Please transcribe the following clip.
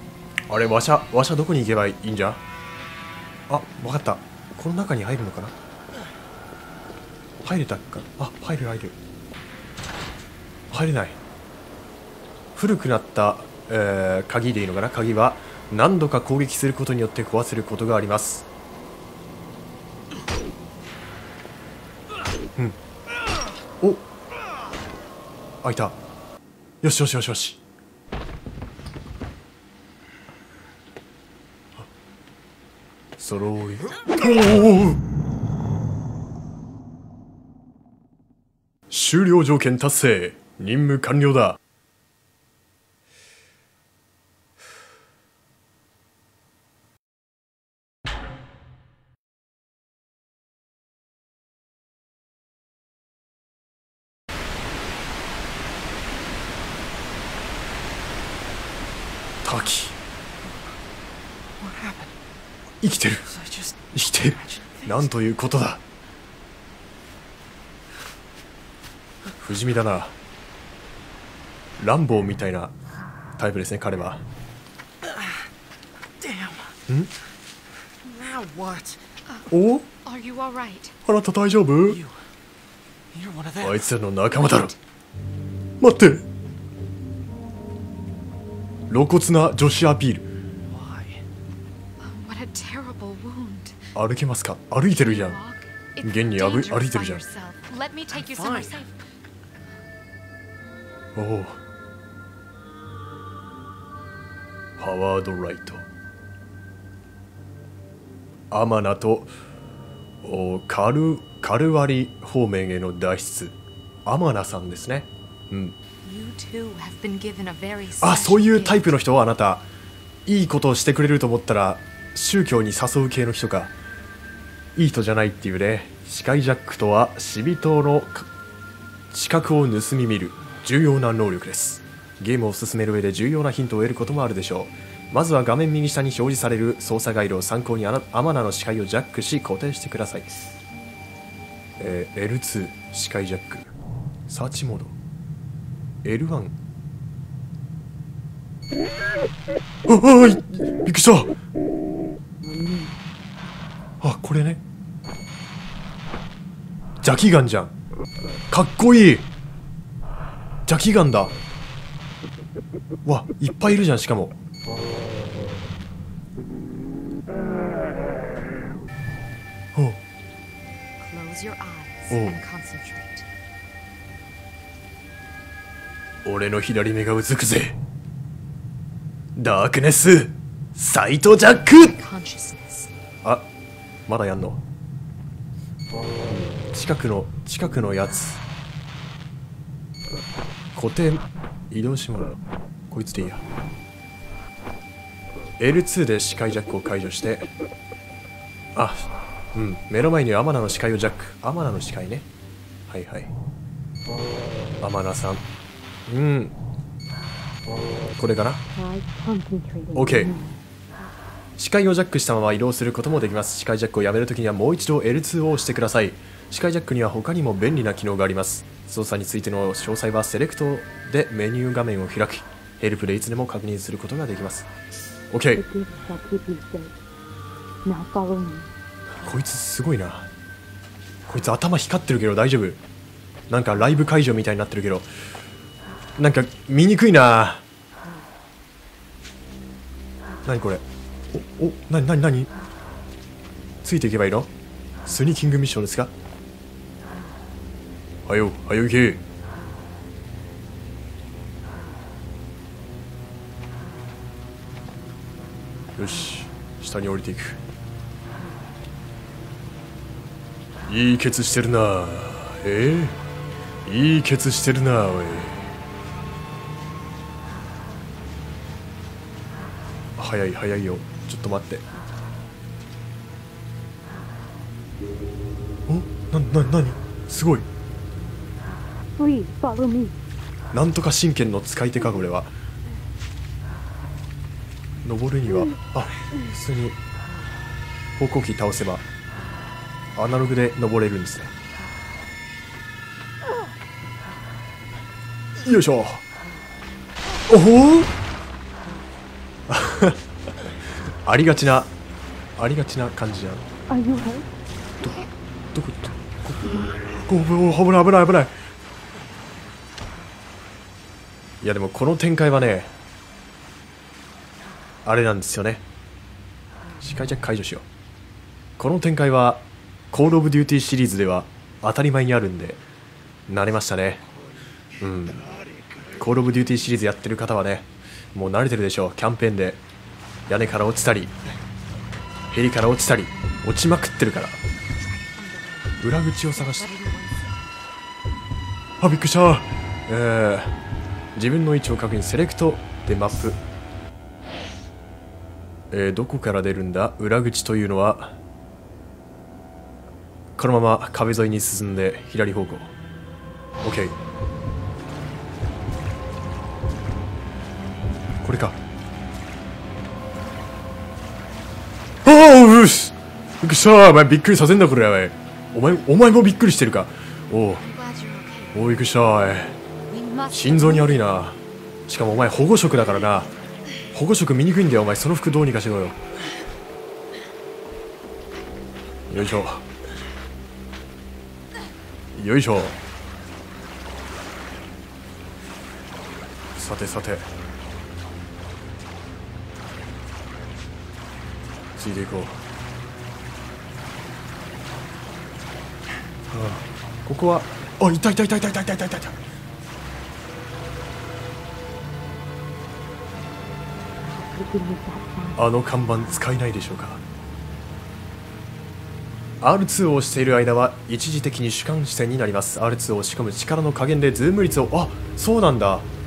あれわしゃわしゃどこに行けばいいんじゃ？あわかった。この中に入るのかな？入れたっか？あ入る入る。入れない。古くなった、えー鍵でいいのかな？鍵は何度か攻撃することによって壊せることがあります。うん。お開いた。よしよしよしよし。そろいおお終了条件達成。任務完了だ。きてる生きてるなんということだ不死身だなランボーみたいなタイプですね彼は. Hmm? What? お?あなた大丈夫？あ.いつらの仲間だろ待って露骨な女子アピール歩けますか？歩いてるじゃん。現に歩,歩いてるじゃん。おおハワード・ライトアマとおカ,ルカルワリ方面への脱出アマナさんですね、うん、あそういうタイプの人はあなたいいことをしてくれると思ったら宗教に誘う系の人か。いい人じゃないっていうね。スカイジャックとは死人のか視覚を盗み見る重要な能力です。ゲームを進める上で重要なヒントを得ることもあるでしょう。まずは画面右下に表示される操作ガイドを参考にアマナの視界をジャックし固定してください、えー L2 視界ジャック。サーチモード。L1 ああいびっくりした。あこれね。邪気ガンじゃん。かっこいい。邪気ガンだ。わいっぱいいるじゃんしかも。おう。Close your eyes Oh. and concentrate. 俺の左目がうずくぜ。ダークネスサイトジャック.あまだやんの？近くの近くのやつ。固定移動しもらう。こいつでいいや。L2 で視界ジャックを解除して。あうん。目の前にアマナの視界をジャック。アマナの視界ね。はいはい。アマナさん。うん。これかな？OK 視界をジャックしたまま移動することもできます。視界ジャックをやめるときにはもう一度 L2 を押してください。視界ジャックには他にも便利な機能があります。操作についての詳細はセレクトでメニュー画面を開きヘルプでいつでも確認することができます。OK こいつすごいな。こいつ頭光ってるけど大丈夫。なんかライブ会場みたいになってるけど。なんか見にくいな。何これ。おおなになになについていけばいいの？スニーキングミッションですか？はよはよ行け。よし下に降りていく。いいケツしてるなええ？いいケツしてるなおい。早い早いよ。ちょっと待って。お？なななにすごい。Please follow me. なんとか真剣の使い手かこれは。登るにはあ普通に方向キー倒せばアナログで登れるんですね。よいしょ。おほありがちなありがちな感じじゃん。you hurt? どこどこ？ここ危ない危ない危ない。いやでもこの展開はねあれなんですよね。視界ジャック解除しよう。この展開はコール・オブ・デューティーシリーズでは当たり前にあるんで慣れましたね。うん。コール・オブ・デューティーシリーズやってる方はねもう慣れてるでしょう。キャンペーンで屋根から落ちたりヘリから落ちたり落ちまくってるから。裏口を探して。あびっくりした。えー、自分の位置を確認セレクトでマップ。えー、どこから出るんだ？裏口というのはこのまま壁沿いに進んで左方向。OK これか。あうっすびっくりしたお前びっくりさせんなこれ。おいお前お前もびっくりしてるか？おう。I'm glad you're okay. おいくしたおい。心臓に悪いな。しかもお前保護色だからな。保護色見にくいんだよお前。その服どうにかしろよ。よいしょ。よいしょ。さてさて。ついていこう、はあ、ここは。あいたいたいたいたいたいたいたい。たあの看板使えないでしょうか。R2 を押している間は一時的に主観視線になります。R2 を押し込む力の加減でズーム率を。あそうなんだ。